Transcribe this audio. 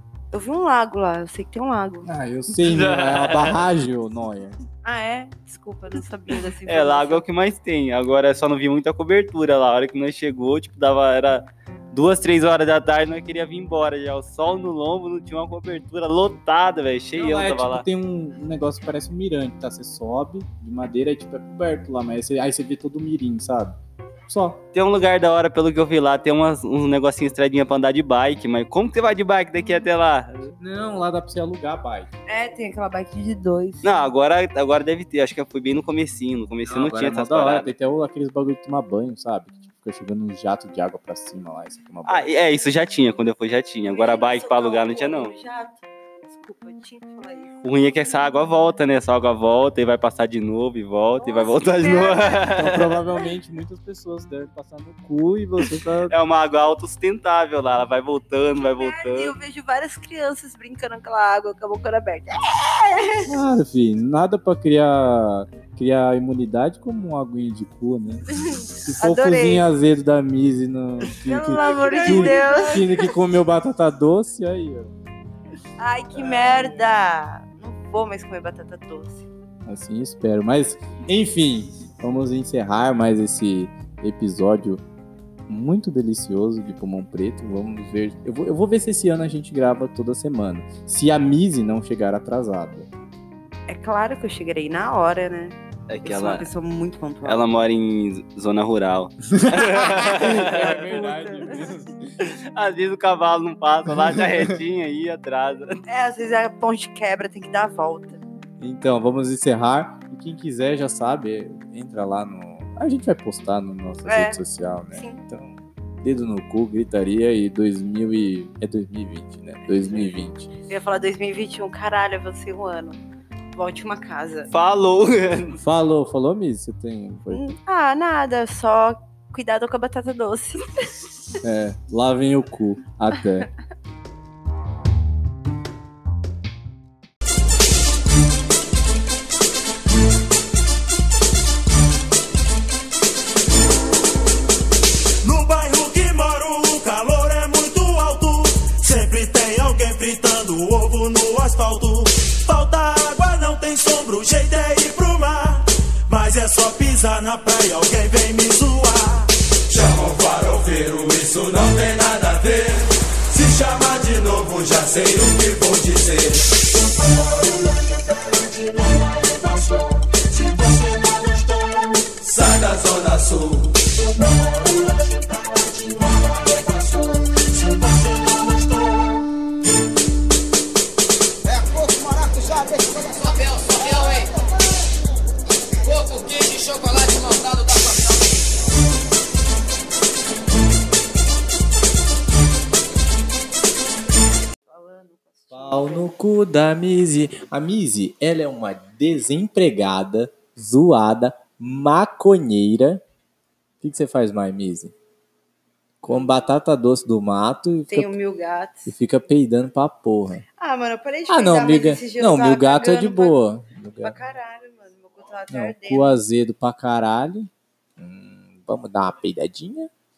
Eu vi um lago lá, eu sei que tem um lago. Ah, eu sei, né? é uma barragem, ô Noia. Ah, é? Desculpa, eu não sabia dessa É, lá água é informação. o que mais tem. Agora só não vi muita cobertura lá. A hora que nós chegou, tipo, dava, era duas, três horas da tarde, nós queria vir embora já. O sol no lombo, não tinha uma cobertura lotada, velho. Não, Cheião lá é, tava tipo, lá. tem um negócio que parece um mirante, tá? Você sobe de madeira, é, tipo, é coberto lá, mas você- aí você vê todo o mirim, sabe? Só. Tem um lugar da hora, pelo que eu vi lá, tem umas, uns negocinhos estradinha pra andar de bike, mas como que você vai de bike daqui até lá? Não, lá dá pra você alugar bike. É, tem aquela bike de dois. Não, agora, agora deve ter. Acho que foi bem no comecinho. No comecinho não, agora tinha é mó essas da hora, paradas. tem até o- aqueles bagulho de tomar banho, sabe? Que tipo, fica chegando um jato de água pra cima lá e você toma banho. Ah, é, isso já tinha. Quando eu fui, já tinha. Agora bike pra alugar não tinha, não. Jato. Desculpa, eu tinha que falar isso. O ruim é que essa água volta, né? Essa água volta e vai passar de novo e volta e vai Nossa, voltar de que novo. Então, provavelmente muitas pessoas devem passar no cu e você tá. É uma água autossustentável lá. Ela vai voltando, vai E voltando. eu vejo várias crianças brincando com aquela água com a boca aberta. Claro, filho. ah, Nada pra criar, criar imunidade como uma aguinha de cu, né? Se for o Adorei. cozinho azedo da Mise no. Que, Pelo amor de que- Deus. que- que comeu batata doce, aí, ó. Ai, que merda! Não vou mais comer batata doce. Assim espero. Mas, enfim, vamos encerrar mais esse episódio muito delicioso de pulmão preto. Vamos ver. Eu vou, eu vou ver se esse ano a gente grava toda semana. Se a Mise não chegar atrasada. É claro que eu chegarei na hora, né? É Eu que sou uma ela, pessoa muito pontual. ela mora em zona rural. É verdade Às vezes o cavalo não passa lá, já retinha e atrasa. É, às vezes a ponte quebra, tem que dar a volta. Então, vamos encerrar. E quem quiser já sabe, entra lá no. A gente vai postar na nossa É. rede social, né? Sim. Então, dedo no cu, gritaria e 2000 e... É 2020, né? 2020. Eu ia falar 2021, caralho, você um ano. Volte uma casa. Falou! Falou, falou, Miss? Você tem... Foi... Hum, Ah, nada, só cuidado com a batata doce. É, lavem o cu. Até. No bairro que moro, o calor é muito alto. Sempre tem alguém fritando ovo no asfalto. Falta água, não tem sombra, o jeito é ir pro mar. Mas é só pisar na praia, alguém vem me zoar. Chama o farofeiro, isso não tem nada a ver. Se chamar de novo, já sei o que vou dizer. Sai da zona sul. Pau no cu da Mizzy. A Mizzy, ela é uma desempregada, zoada, maconheira. O que, que você faz mais, Mizzy? Com batata doce do mato e fica, Tenho mil gatos. e fica peidando pra porra. Ah, mano, eu parei de Ah, não, peidar, mil, mas ga- esses dias eu não, tava mil gato é de cagando pra- boa. Mil Pra gato- caralho, mano. Meu cu tava até Não, cu ardendo. azedo pra caralho. Hum, vamos dar uma peidadinha?